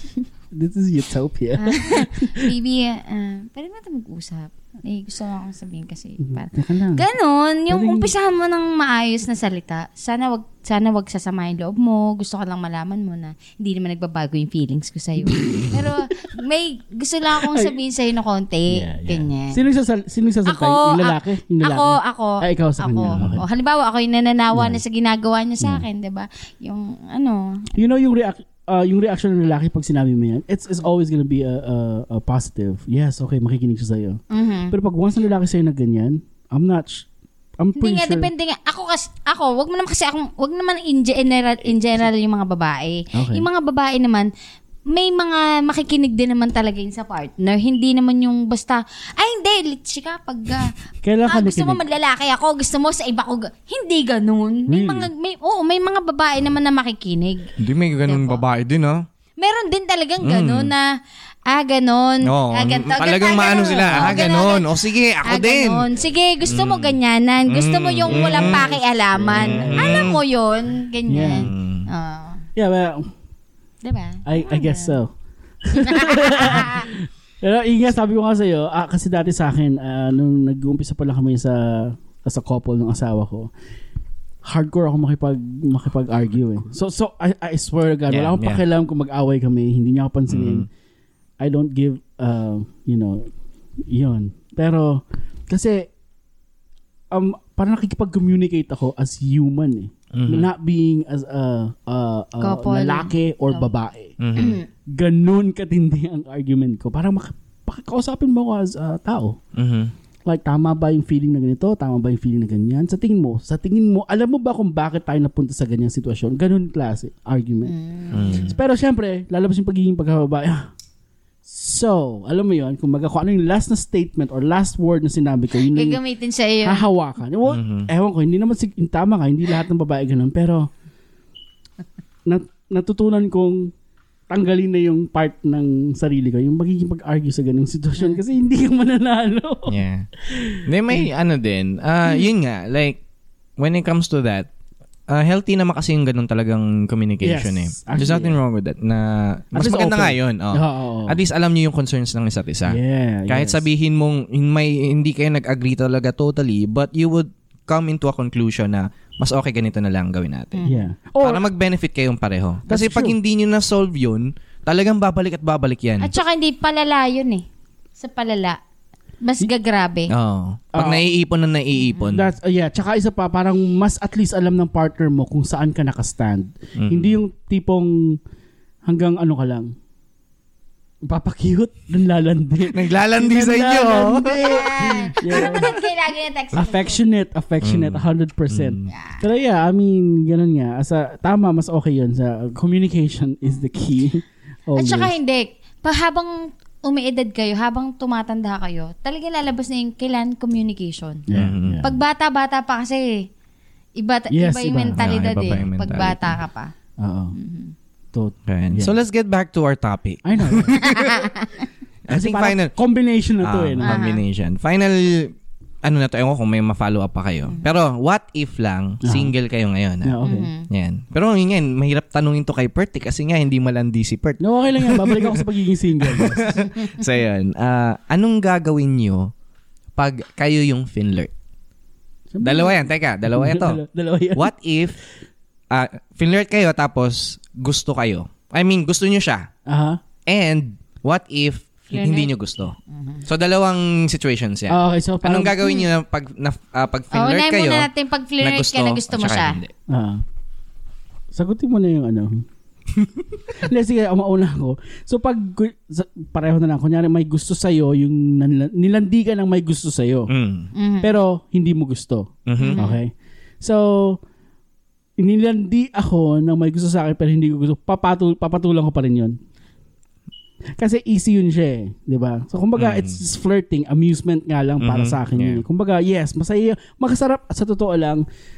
This is utopia. Ah, baby, uh, pwede ba tayo mag-usap? Eh, gusto ko akong sabihin diba? kasi, para, Teka lang. Ganon, yung Galing. umpisahan mo ng maayos na salita. Sana wag sana wag sasamahin loob mo. Gusto ko lang malaman mo na hindi naman nagbabago yung feelings ko sa'yo. Pero may gusto lang akong Ay. sabihin sa'yo na konti. Ganyan. Sino yung sasal- sino yung sasalpay? Yung lalaki? Yung lalaki? Ako, ako. Ah, ikaw sa ako. kanya. Okay. O, halimbawa, ako yung nananawa na sa ginagawa niya sa akin, di ba? Yung ano, You know yung react uh, yung reaction ng lalaki pag sinabi mo yan, it's, it's always gonna be a, a, a positive. Yes, okay, makikinig siya sa'yo. mhm. Mm. Pero pag once ang lalaki sa'yo na ganyan, I'm not, sh- I'm Hindi pretty nga, sure. depende nga. Ako, kasi, ako, wag mo naman kasi akong, wag naman in general, in general yung mga babae. Okay. Yung mga babae naman, may mga makikinig din naman talaga yun sa partner. Hindi naman yung basta, ay hindi, litsi ka pag ah, Kailan ka ah, gusto mo nakinig? maglalaki ako, gusto mo sa iba ko. ga-" Hindi ganun. May Really? mga may oo, may mga babae naman na makikinig. Hindi, may ganung Diba? babae din, oh. ha? Meron din Hmm. talagang ganun na ah, ganun. Hmm. No, ah, ganito, talagang ganito, maano ganun. sila. Oo, Ah, ganon. O sige, ako Ah, din. Mm. ganun. Sige, gusto mo ganyanan. Gusto mo yung walang pakialaman. Alam mo yon Ganyan. Mm-hmm. Oh, Oo. Yeah, well, diba? I, I guess so. Pero yun nga, sabi ko nga sa'yo, ah, kasi dati sa akin, ah, nung nag-uumpisa pa lang kami sa, as a couple ng asawa ko, hardcore ako makipag, makipag-argue eh. So, so I, I swear to God, Yeah, wala akong yeah. Mm-hmm. pakialam kung mag-away kami, hindi niya ako pansinin. I don't give, uh, you know, yun. Pero, kasi, um, parang nakikipag-communicate ako as human eh. Mm-hmm. Not being as a, a, a Couple. lalaki or babae Mhm. ganun katindi ang argument ko. Parang mak- pakikausapin mo ako as a tao. Mhm. Like, tama ba yung feeling na ganito? Tama ba yung feeling na ganyan? Sa tingin mo, sa tingin mo, alam mo ba kung bakit tayo napunta sa ganyang sitwasyon? Ganun klase, argument. Mm. Pero syempre, lalabas yung pagiging pagkababae. Ah, So, alam mo yon kung maga, kung ano yung last na statement or last word na sinabi ko, Eh, yun na yung Gagamitin siya yun. Ah. hahawakan. Well, Mm-hmm. Ewan ko, hindi naman sig- tama ka, hindi lahat ng babae ganun, pero nat- natutunan kong tanggalin na yung part ng sarili ko, yung magiging pag-argue sa ganung sitwasyon kasi hindi ka mananalo. Yeah. Hindi, may ano din. Ah, yun nga, like, when it comes to that, ah, healthy naman kasi yung ganun talagang communication eh. Yes, There's actually, nothing wrong with that. Na, mas least maganda open. nga yun. oh. Oo. At least alam niyo yung concerns ng isa't isa. Yeah, Kahit yes. sabihin mong in- may hindi kayo nag-agree talaga totally, but you would come into a conclusion na mas okay ganito na lang gawin natin. Yeah. Hmm. Or, para mag-benefit kayong pareho. That's Kasi pag true. hindi niyo na-solve yun, talagang babalik at babalik yan. At saka hindi palala yun eh. Sa palala. Mas gagrabe. Oo. Pag Oo. naiipon na naiipon. That's, uh, yeah, tsaka isa pa, parang mas at least alam ng partner mo kung saan ka nakastand. Mm-hmm. Hindi yung tipong hanggang ano ka lang. Papakyut, nanlalandi. Naglalandi sa inyo. oh. Nanlalandi. Ano Yeah. ba yan kayo lagi na text? Ah, affectionate Mm. affectionate 100% pero yeah I mean ganun nga as a, tama mas okay yun sa communication is the key At oh, always. saka hindi. Pa, habang umiedad kayo, habang tumatanda kayo, talaga lalabas na yung kailan communication. yeah, Mm-hmm. yeah. Pag bata-bata pa kasi, iba, Yes, iba yung iba. mentalidad Yeah, iba pa eh. yung Pag mentality. bata ka pa. oo Mm-hmm. to Ayan. Yeah. So let's get back to our topic. I know I think parang final combination na to Ah, eh no? combination. Final ano na to, ewan ko kung may ma-follow up pa kayo. Pero what if lang single kayo ngayon? ha? Mm-hmm. Ah. Yeah, okay Mm-hmm. Yan. Pero yun yan, mahirap tanungin to kay Pert eh, kasi nga hindi malandi si Pert. no okay lang yan babalik ako sa pagiging single boss. so yun, ah, anong gagawin nyo pag kayo yung finler? Siyempre, Dalawa yan, teka, dalawa yan to. dalawa, dalawa yan What if ah, finler kayo tapos gusto kayo? I mean, gusto nyo siya. aha And what if Flirted. hindi nyo gusto? Mm-hmm. So dalawang situations yan. Ah, okay so parang, Anong gagawin nyo na pag, na, ah, pag Oh, finler unahin kayo? muna natin pag flirt ka na gusto mo at saka siya. hindi? Ah. Sagutin mo na yung ano. Hindi, sige, umauna ako. So, pag gu- sa- pareho na lang, kunyari may gusto sa'yo, yung nanla- nilandi ka ng may gusto sa'yo, Mm. Mhm. pero hindi mo gusto. Mhm. Okay? So, nilandi ako ng may gusto sa akin pero hindi ko gusto, papatul papatulang ko pa rin yun. Kasi easy yun siya eh, di ba? So, kumbaga, it's just flirting, amusement nga lang para Mhm. sa akin yun. Mm. Yeah. eh. Kumbaga, yes, masaya, makasarap sa totoo lang,